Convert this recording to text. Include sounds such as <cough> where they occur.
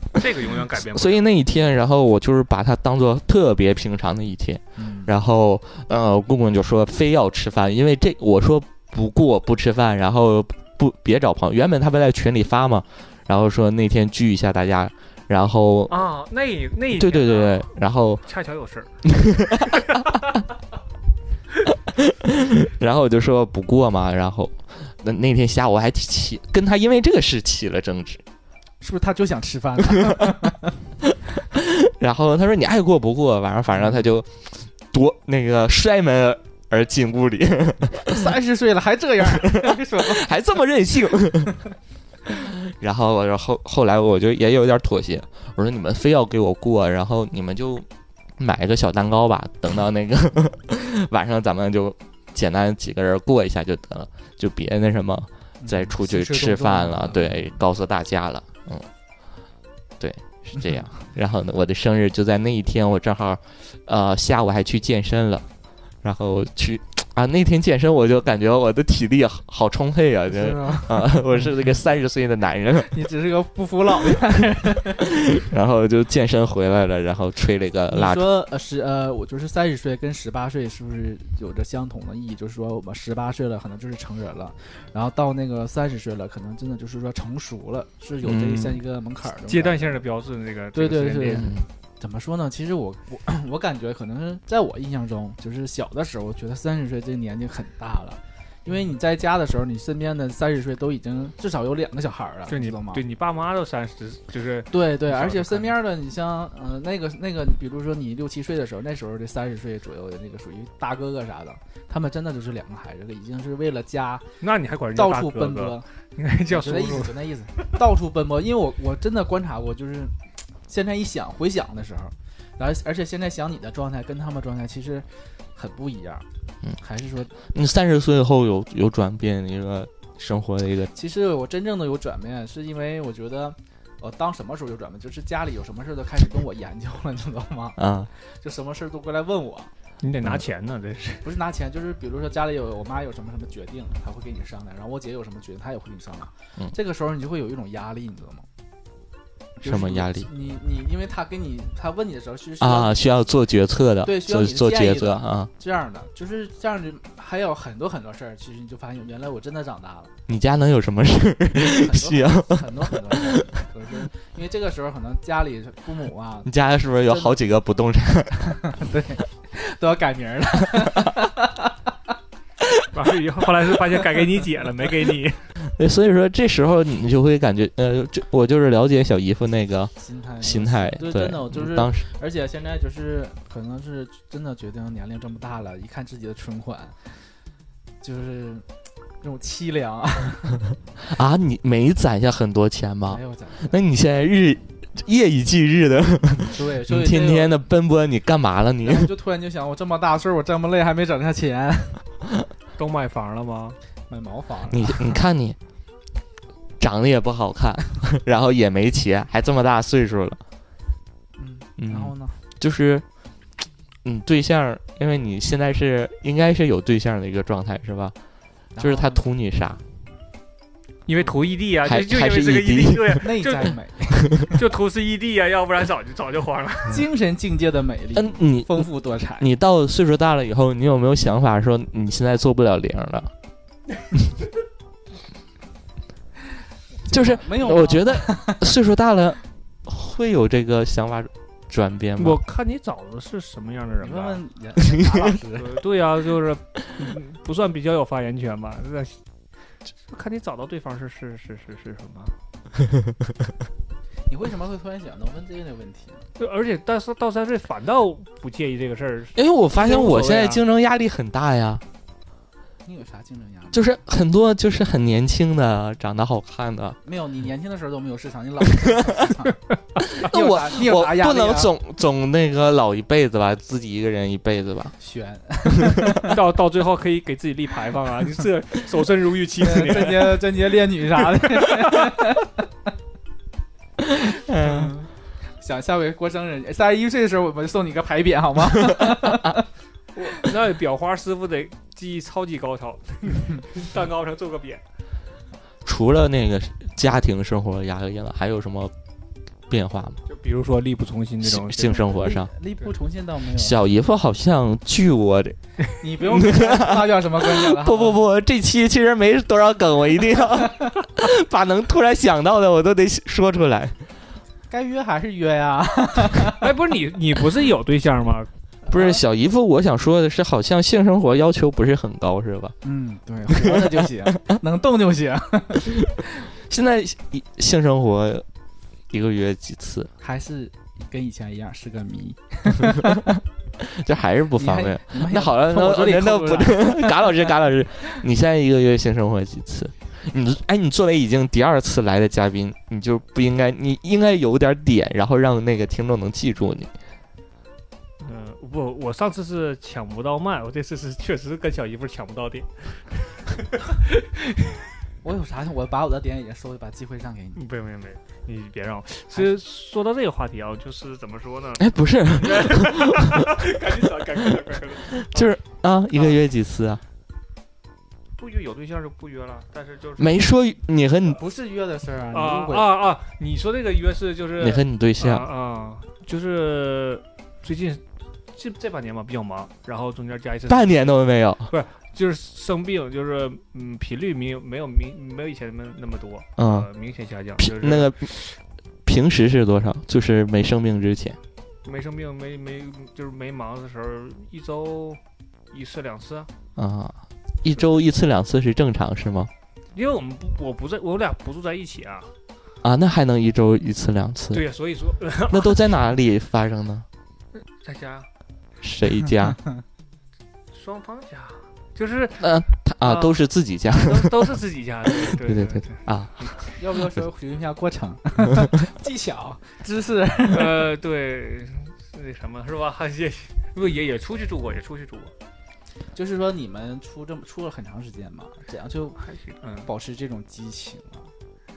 这个永远改变不了。所以那一天，然后我就是把它当做特别平常的一天。嗯然后呃，公公就说非要吃饭，因为这我说不过不吃饭，然后不别找朋友。原本他不在群里发嘛，然后说那天聚一下大家，然后啊，那那一对对对天啊对，，然后恰巧有事儿，然后我就说不过嘛，然后那那天下午我还起跟他因为这个事起了争执，是不是他就想吃饭呢？然后他说你爱过不过，晚上反正他就夺那个摔门而进屋里， <laughs> 三十岁了还这样， <laughs> 说还这么任性。然后我说后后来我就也有点妥协，我说你们非要给我过，然后你们就买一个小蛋糕吧，等到那个 <laughs> 晚上咱们就简单几个人过一下就得了，就别那什么再出去吃饭嗯了，，对，告诉大家了，嗯，对，是 <laughs> 这样。然后呢，我的生日就在那一天，我正好，呃，下午还去健身了，然后去啊，那天健身我就感觉我的体力好好充沛啊，就是 <laughs> 吗？啊，我是这 <laughs> 个三十岁的男人，你只是个不 <laughs> 服老的。然后就健身回来了，然后吹了一个你蜡烛，说呃十呃，我就是三十岁跟十八岁是不是有着相同的意义？就是说我们十八岁了，可能就是成人了，然后到那个三十岁了，可能真的就是说成熟了，是有这嗯像一个门槛儿的阶段性的标志，那个对这个对时间对点嗯怎么说呢？其实我我我感觉可能是在我印象中，就是小的时候觉得三十岁这个年纪很大了，因为你在家的时候，你身边的三十岁都已经至少有两个小孩儿了，就你你知道吗？对你爸妈都三十，就是对对，小而就且身看边的你像呃那个那个，比如说你六七岁的时候，那时候这三十岁左右的那个属于大哥哥啥的，他们真的就是两个孩子了，已经是为了家那你还管人家到大处哥奔哥？波，应该 <laughs> 叫就叔那意叔思，。就那意思，到处奔波。因为我我真的观察过，就是现在一想回想的时候，然后而且现在想你的状态跟他们状态其实很不一样，嗯，还是说你三十岁后有有转变一个生活的一个，其实我真正的有转变，是因为我觉得。我当什么时候有转变？就是家里有什么事儿都开始跟我研究了，你知道吗？啊，就什么事儿都过来问我，你得嗯拿钱呢，这是 <laughs> 不是拿钱，就是比如说家里有我妈有什么什么决定，她会跟你商量，然后我姐有什么决定，她也会跟你商量。嗯这个时候你就会有一种压力，你知道吗？就是什么压力？你你因为她跟你她问你的时候是需要啊，需要做决策的，对需做要你的做建议抉的择啊。这样的，就是这样的，还有很多很多事儿，其实你就发现原来我真的长大了， <laughs> 你家能有什么事 <laughs> 儿很多需要？很多很多事儿，就是因为这个时候可能家里父母 <laughs> 啊你家是不是有好几个不动产？都要改名儿了，完事以后，后来是发现改给你姐了，没给你。 <laughs> 对，所以说这时候你就会感觉，呃，这我就是了解小姨夫那个心态心态，对对，真的我就是当时而且现在就是可能是真的决定年龄这么大了，一看自己的存款，就是那种凄凉啊！啊，你没攒下很多钱吗没？有攒，那你现在日夜以继日的，<laughs> 对，所以你天这个天的奔波，你干嘛了你？然后我就突然就想，我这么大岁数，我这么累，还没整下钱，都买房了吗？买毛房了。你你看你，长得也不好看， <laughs> 然后也没钱，还这么大岁数了，嗯，然后嗯，呢？就是，嗯，对象，因为你现在是应该是有对象的一个状态是吧？嗯就是他然后图你啥？因为图异地啊，还就就还因为是 E 这个异异地地，对，内就在美， <laughs> 就图是异地啊，要不然早就早就黄了。精神境界的美丽，嗯，你丰富多彩。你到岁数大了以后，你有没有想法说你现在做不了零了？ <laughs> 就是没有嗯吗，啊我觉得岁数大了会有这个想法转变吗？ <laughs> 我看你找的是什么样的人你问吧。问啊严严达老 <laughs> 师，呃对呀、就是嗯不算比较有发言权吧。那就看你找到对方是是是是是什么。你为什么会突然想到问这个问题呢？啊就而且但是到三岁反倒不介意这个事儿，因为我发现无所我谓现在啊竞争压力很大呀，你有啥竞争压力？就是很多就是很年轻的、长得好看的，没有，你年轻的时候都没有市场，你 <laughs> 老了就有市场。你那有我啥你有我啥压力啊不能总总那个老一辈子吧，自己一个人一辈子吧。 <laughs> 悬，到到最后可以给自己立牌坊啊，你这守身如玉七十贞年。 <laughs> 洁贞洁烈女啥的，嗯想下回过生日，三十一岁的时候我们送你个牌匾好吗？那裱花师傅得技艺超级高超， <laughs> 蛋糕上做个 <laughs> 匾，除了那个家庭生活压力了，还有什么变化吗？就比如说力不从心这种性性生活 <laughs> 上，力不从心倒没有，嗯小姨夫好像据我这你不用 <laughs> 发表什么观点了。不不不，这期其实没多少梗，我一定要 <laughs> 把能突然想到的我都得说出来。该约还是约呀、哎，不是你，你不是有对象吗？不是小姨夫，我想说的是，好像性生活要求不是很高，是吧？嗯，对，活着就 <laughs> 行，能动就行，现在一性生活一个月几次，还是跟以前一样是个谜。这还是不不方便。，你还那好了，从我那嘴里那那抠不出 <laughs> 来嘎老师，嘎老师，你现在一个月性生活几次？你哎，你作为已经第二次来的嘉宾，你就不应该，你应该有点点，然后让那个听众能记住你。嗯、不，我上次是抢不到麦，我这次是确实跟小姨夫抢不到点。我有啥？我把我的点已经收了，把机会让给你。嗯没有没有没有，你别让我。其实说到这个话题啊，就是怎么说呢？哎，不是，赶紧找，赶紧找， <laughs> 赶紧找。就是啊，一个月几次啊？不约有对象就不约了，但是就是没说你和你，嗯不是约的事儿啊，你啊误会。啊啊！你说这个约是就是你和你对象，啊啊，就是最近这这半年吧比较忙，然后中间加一次半年都没有。就是生病，就是嗯频率没有没有明没有以前那么那么多，嗯呃，明显下降，平就是那个平时是多少？就是没生病之前，没生病没没就是没忙的时候，一周一次两次，啊，一周一次两次是正常是吗？因为我们不我不在我俩不住在一起啊，啊，那还能一周一次两次？对啊呀，所以说 <laughs> 那都在哪里发生呢？在家谁家？ <laughs> 双方家就是那他啊，啊都是自己家都都是自己家的，对对对对对啊。要不要说回应一下过 <laughs> 程、技巧、知识？呃，对，那什么是吧？ <laughs> 也不也也出去住过，也出去住过，就是说你们出这么出了很长时间嘛，这样就还行。嗯， <laughs> 保持这种激情啊。